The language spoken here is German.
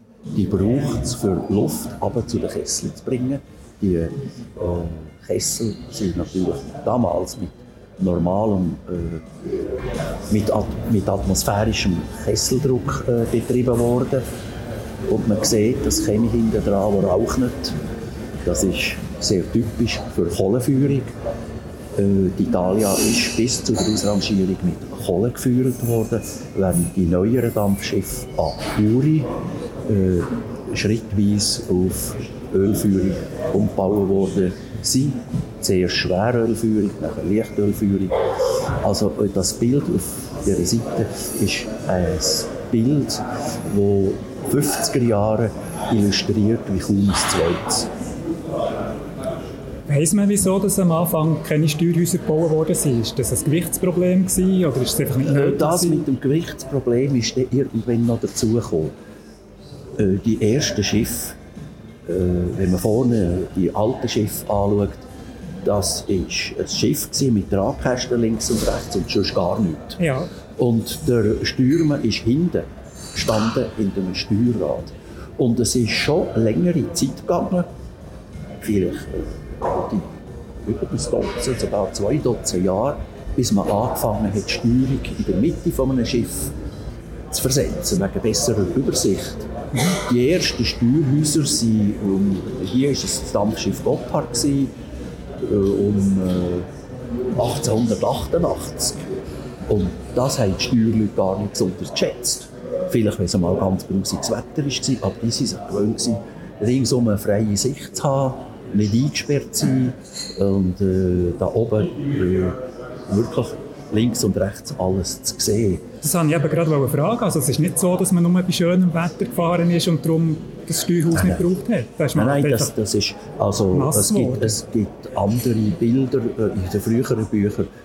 Die braucht es für Luft aber zu den Kesseln zu bringen. Die äh, Kessel sind natürlich damals mit normalem, äh, mit, mit, atmosphärischem Kesseldruck äh, betrieben worden. Und man sieht, das Chemie hinten dran, nicht. Das ist sehr typisch für Kohleführung. Äh, die Italia ist bis zur Ausrangierung mit Kohle geführt worden, während die neueren Dampfschiffe an Uri äh, schrittweise auf Ölführung umgebaut worden sind. Zuerst Schwerölführung, nachher Lichtölführung. Also das Bild auf dieser Seite ist ein Bild, das 50er Jahre illustriert wie kaum ein zweites. Weiss man, wieso dass am Anfang keine Steuerhäuser gebaut worden sind? Ist das ein Gewichtsproblem gewesen, oder ist es einfach nicht nötig? Das mit dem Gewichtsproblem ist irgendwann noch dazugekommen. Äh, die ersten Schiffe wenn man vorne die alten Schiffe anschaut, das war ein Schiff mit Tragkästen links und rechts und sonst gar nichts. Ja. Und der Steuermann ist hinten gestanden in einem Steuerrad. Und es ist schon längere Zeit gegangen, vielleicht äh, über ein Dutzend, sogar zwei Dutzend Jahre, bis man angefangen hat, die Steuerung in der Mitte von einem Schiff zu versetzen, wegen besserer Übersicht. Die ersten Steuerhäuser sind, um, hier war das Dampfschiff Gotthard, äh, um äh, 1888. Und das haben die Steuerleute gar nicht besonders geschätzt. Vielleicht, wenn es mal ganz grusiges Wetter war, aber die waren gewöhnt, ringsum eine freie Sicht zu haben, nicht eingesperrt zu sein und äh, da oben äh, wirklich links und rechts alles zu sehen. Das wollte ich eben gerade fragen. Also es ist nicht so, dass man nur bei schönem Wetter gefahren ist und darum das Steuerhaus nein, nicht gebraucht hat. Das nein, nein, das, das ist, also es gibt, es gibt andere Bilder äh, in den früheren Büchern,